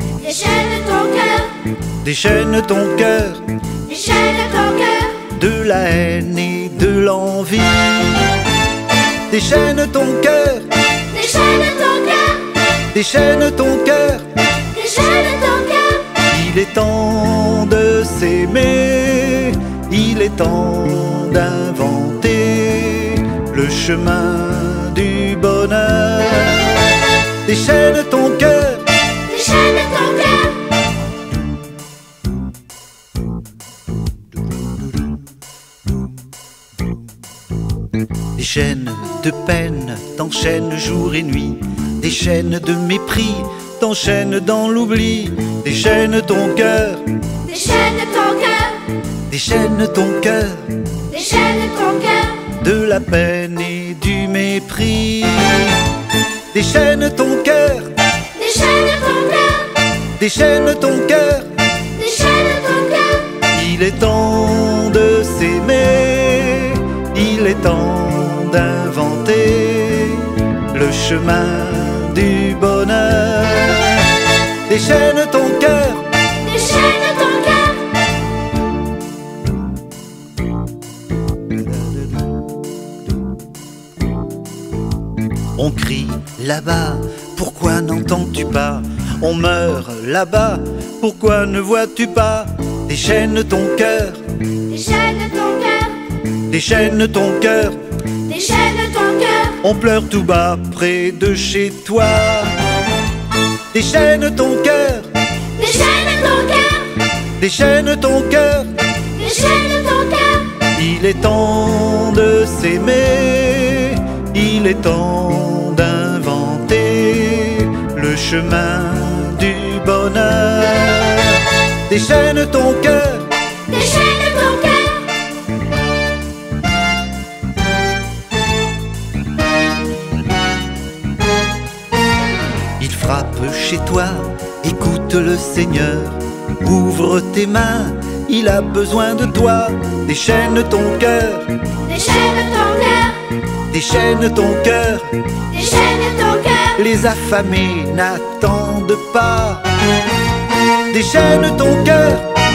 Déchaîne ton cœur, déchaînent ton cœur. Déchaîne ton cœur, de la haine et de l'envie. Déchaîne ton cœur, déchaîne ton cœur, déchaîne ton cœur, déchaîne ton cœur, il est temps de s'aimer, il est temps d'inventer le chemin du bonheur. Déchaîne ton cœur, déchaîne ton cœur, Des chaînes de peine t'enchaînent jour et nuit, des chaînes de mépris t'enchaînent dans l'oubli, des chaînes ton cœur, déchaîne ton cœur, des chaînes ton cœur, déchaîne ton cœur, de la peine et du mépris. Des chaînes ton cœur, déchaîne ton cœur, des chaînes ton cœur, déchaîne ton cœur, il est temps de s'aimer, il est temps d'inventer le chemin du bonheur. Déchaîne ton cœur, déchaîne ton cœur, On crie là-bas, pourquoi n'entends-tu pas? On meurt là-bas, pourquoi ne vois-tu pas? Déchaîne ton cœur, déchaîne ton cœur, déchaîne ton cœur, déchaîne ton cœur, on pleure tout bas près de chez toi. Déchaîne ton cœur, déchaîne ton cœur, déchaîne ton cœur, déchaîne ton cœur, il est temps de s'aimer, il est temps d'inventer le chemin du bonheur. Déchaîne ton cœur, frappe chez toi, écoute le Seigneur, ouvre tes mains, il a besoin de toi. Déchaîne ton cœur, déchaîne ton cœur, déchaîne ton cœur, déchaîne ton cœur, les affamés n'attendent pas. Déchaîne ton cœur,